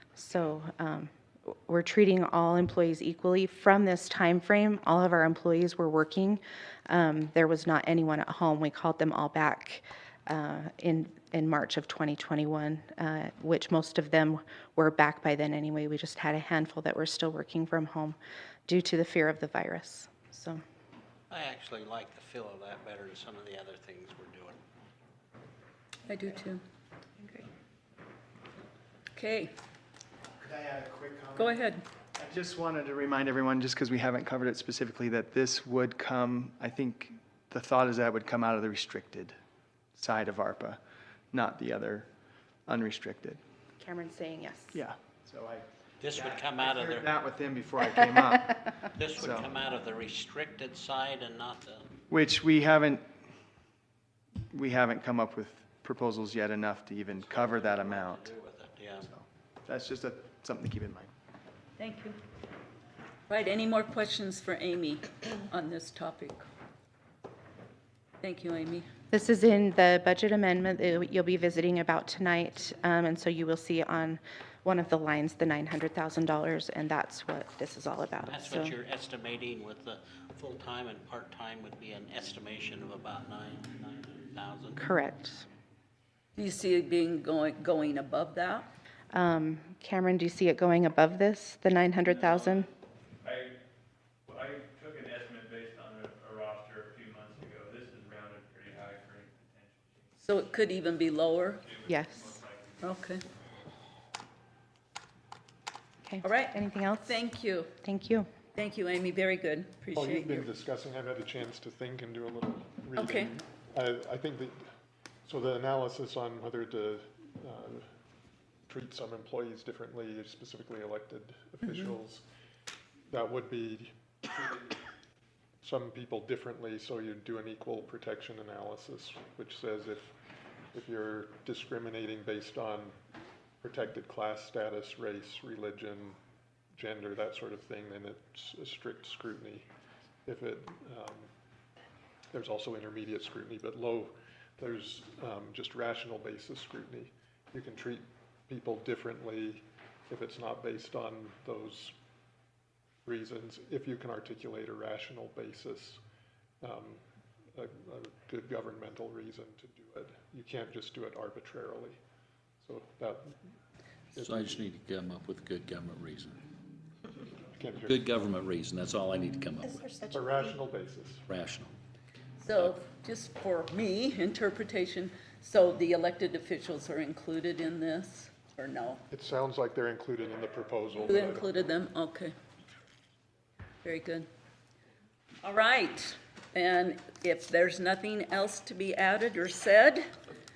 So um, w- we're treating all employees equally. From this time frame, all of our employees were working. Um, There was not anyone at home. We called them all back uh, in, in March of 2021, uh, which most of them were back by then anyway. We just had a handful that were still working from home due to the fear of the virus, so. I actually like the feel of that better than some of the other things we're doing. I do too. Okay, Could I add a quick comment? go ahead. I just wanted to remind everyone, just because we haven't covered it specifically, that this would come, I think, the thought is that would come out of the restricted side of ARPA, not the other unrestricted. Cameron's saying yes. Yeah, so I. This would come out of heard the, that with them before I came up, this would so. come out of the restricted side and not the, which we haven't, we haven't come up with proposals yet enough to even cover that amount. do with it, yeah. That's just a, something to keep in mind. Thank you. Right, any more questions for Amy on this topic? Thank you, Amy. This is in the budget amendment that you'll be visiting about tonight, um, and so you will see on one of the lines, the $900,000, and that's what this is all about. That's So- what you're estimating with the full-time and part-time would be an estimation of about nine, nine hundred thousand. Correct. Do you see it being, going, going above that? Um, Cameron, do you see it going above this, the 900,000? I, well, I took an estimate based on a, a roster a few months ago. This is rounded pretty high for any potential. So it could even be lower? Yes. Okay, Okay. All right. Anything else? thank you. Thank you. Thank you, Amy, very good. Well, Oh, you've Appreciate been you. discussing, I've had a chance to think and do a little reading. Okay. I, I think that, so the analysis on whether to uh, treat some employees differently, specifically elected Mm-hmm. officials, that would be treating some people differently, so you'd do an equal protection analysis, which says if, if you're discriminating based on protected class status, race, religion, gender, that sort of thing, then it's a strict scrutiny. If it, um, there's also intermediate scrutiny, but low, there's, um, just rational basis scrutiny. You can treat people differently if it's not based on those reasons, if you can articulate a rational basis, um, a, a good governmental reason to do it. You can't just do it arbitrarily. So that, So I just need to come up with a good government reason. can't do it. Good government reason, that's all I need to come up with, It's a rational basis. rational. So, just for me, interpretation, so the elected officials are included in this, or no? It sounds like they're included in the proposal. You but I don't- included them, okay. Very good. All right, and if there's nothing else to be added or said,